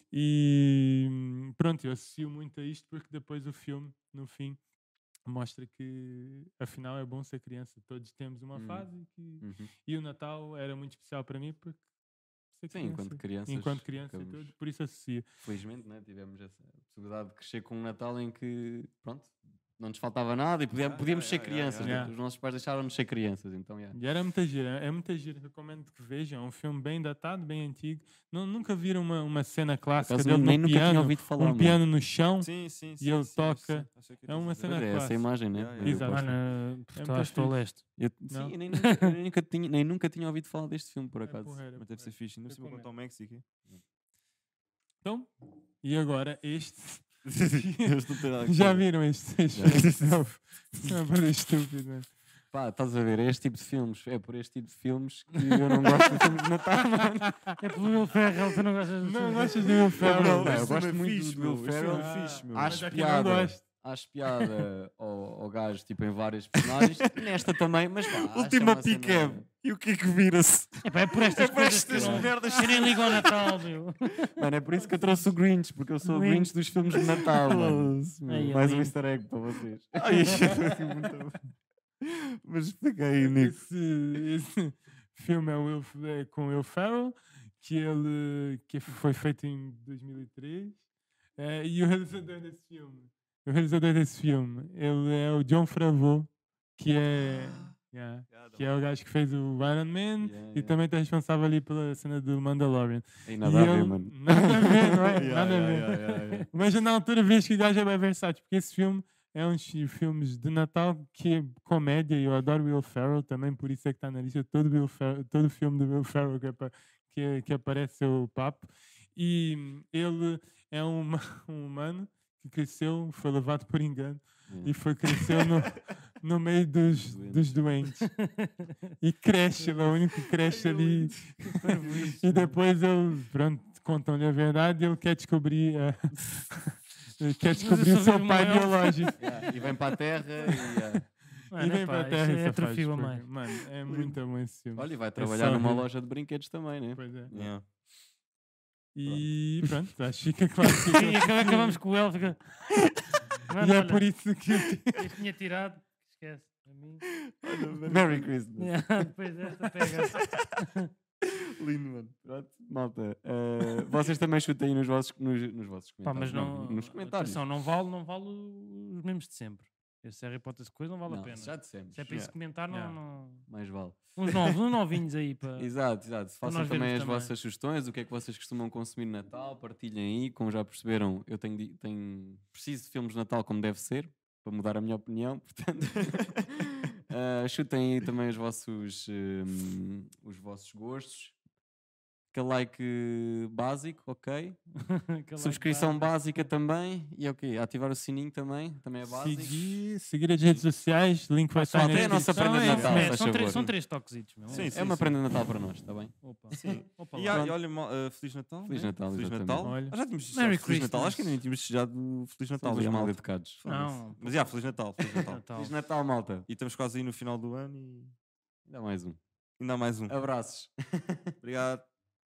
E hum, pronto, eu associo muito a isto porque depois o filme, no fim, mostra que afinal é bom ser criança. Todos temos uma Hum. fase que... Uhum. e o Natal era muito especial para mim porque ser Sim, enquanto criança. crianças. Enquanto criança e ficamos- tudo, por isso associo. Felizmente, né, tivemos essa possibilidade de crescer com um Natal em que, pronto, não nos faltava nada e podia- Ah, Yeah, podíamos yeah, ser yeah, yeah, crianças. yeah. né? Yeah. Os nossos pais deixaram-nos ser crianças, então, yeah. E era muita gira, é muita gira, recomendo que vejam. É um filme bem datado, bem antigo. Não, nunca viram uma, uma cena clássica Acaso dele nem no nunca tinha um piano, ouvido falar. né? um mano. piano no chão. Sim, sim, sim. sim, ele acho que toca. sim, acho que É uma disse. cena Pois é, essa clássica. imagem, né? Yeah, yeah. Eu Exato. gosto. Mano, É um tu estou muito a fixe. leste. Eu- Não. sim, eu nem, nunca, eu nem nunca tinha, nem nunca tinha ouvido falar deste filme, por É acaso. porreiro, é Mas deve ser porreiro. fixe. Ainda por cima com o Tom Hanks e aqui. Então, e agora este. Eles não têm nada a Já ver. viram este? este Já. é uma coisa estúpida. Pá, estás a ver, é este tipo de filmes, é por este tipo de filmes que eu não gosto de filmes de Natal, mano. É pelo Will Ferrell, tu não gostas de É Não filmes gostas de dele? Não, Will Não, Ferrell? não, eu este filme gosto é muito fixe, do Will meu, este filme é Ferrell. fixe, meu. Acho Mas é que eu não piada, gosto. acho piada ao, ao gajo, tipo, em várias personagens. Nesta também, mas pá, acho que é Última uma pick cena- E o que é que vira-se? É pá, é por estas É por coisas que estas eu não- merdas. Eu nem ligo ao Natal, meu. Mano, é por isso que eu trouxe o Grinch, porque eu sou o Grinch dos filmes de Natal, mano. Ai, Mais um lindo. easter egg para vocês. Ai, achei assim muito bom. Mas explica aí, Nico. Esse, esse filme é, o Will, F- é com o Will Ferrell, que, ele, que foi feito em 2003. eh, e o realizador desse filme, o realizador desse filme, ele é o John Favreau, que é, yeah, que é o gajo que fez o Iron Man Yeah, e yeah. também está responsável ali pela cena do Mandalorian. Aí E nada a ver, ele- mano. Nada a ver, não é? Yeah, nada a yeah, ver. yeah, yeah, yeah. Mas eu na altura vejo que o gajo é bem versátil, porque esse filme é um dos filmes de Natal que é comédia, e eu adoro Will Ferrell também, por isso é que está na lista todo, Will Ferrell, todo filme do Will Ferrell que, apa- que, que aparece o papo. E hum, ele é um, huma- um humano que cresceu, foi levado por engano, e foi cresceu no, no meio dos Doente. dos doentes. E cresce, ele é o único que cresce ali. E depois eu, pronto, contam-lhe a verdade, ele quer descobrir, a- ele quer descobrir o sou seu mesmo pai eu. biológico. Yeah, E vem para a terra e. yeah. Mano, e vem epá, para a terra isso e é atrofio a mais. Mano, é muito bom esse filme. Olha, e vai É só trabalhar numa horrível. loja de brinquedos também, né? Pois é. Yeah. E pronto, acho que fica claro. que E acaba- acabamos com o Will. Fica... E Mano, é olha, por isso que. Eu tinha tirado. Esquece. Para mim. é. Merry Christmas. Depois desta então, pega. Lindo, mano. Pronto, malta. eh, vocês também chutem nos vossos, nos, nos vossos Pá, comentários. mas não. Nos comentários. Atenção, não vale, não vale os mesmos de sempre. Esse Harry Potter de coisa não vale a Não, pena. Já dissemos. Se é para isso Yeah. comentar, não, Yeah. não- Mais vale. Uns novos, uns novinhos aí para. Exato, exato. Façam Então, nós também vermos as também. vossas sugestões, o que é que vocês costumam consumir no Natal, partilhem aí. Como já perceberam, eu tenho, di- tenho preciso de filmes de Natal como deve ser, para mudar a minha opinião, portanto. ah, chutem aí também os vossos, hum, os vossos gostos. Aquele like eh, básico, ok? aquela Subscrição guarda. básica também. E é o quê? Ativar o sininho também. Também é básico. Seguir, seguir as redes sociais, link vai estar Pessoal, na até a nossa descrição, prenda de é isso Natal, mesmo. Mas faz São três, favor. são três toquezitos, meu. Sim, é sim, uma sim. prenda de Natal para nós, está bem? Opa. Sim. Opa E, lá. ah, e olha, mo- ah, Feliz Natal. Feliz né? Natal, Feliz exatamente. Natal. Olha. Ah, já tínhamos Merry desejado Feliz Natal. Christmas. Acho que ainda não tínhamos desejado Feliz Natal. Somos já, mal malta. educados. Foda-se. Não, Mas já, Feliz Natal. Feliz Natal. Natal. Feliz Natal, malta. E estamos quase aí no final do ano e Dá mais um. ainda há mais um. Abraços. Obrigado.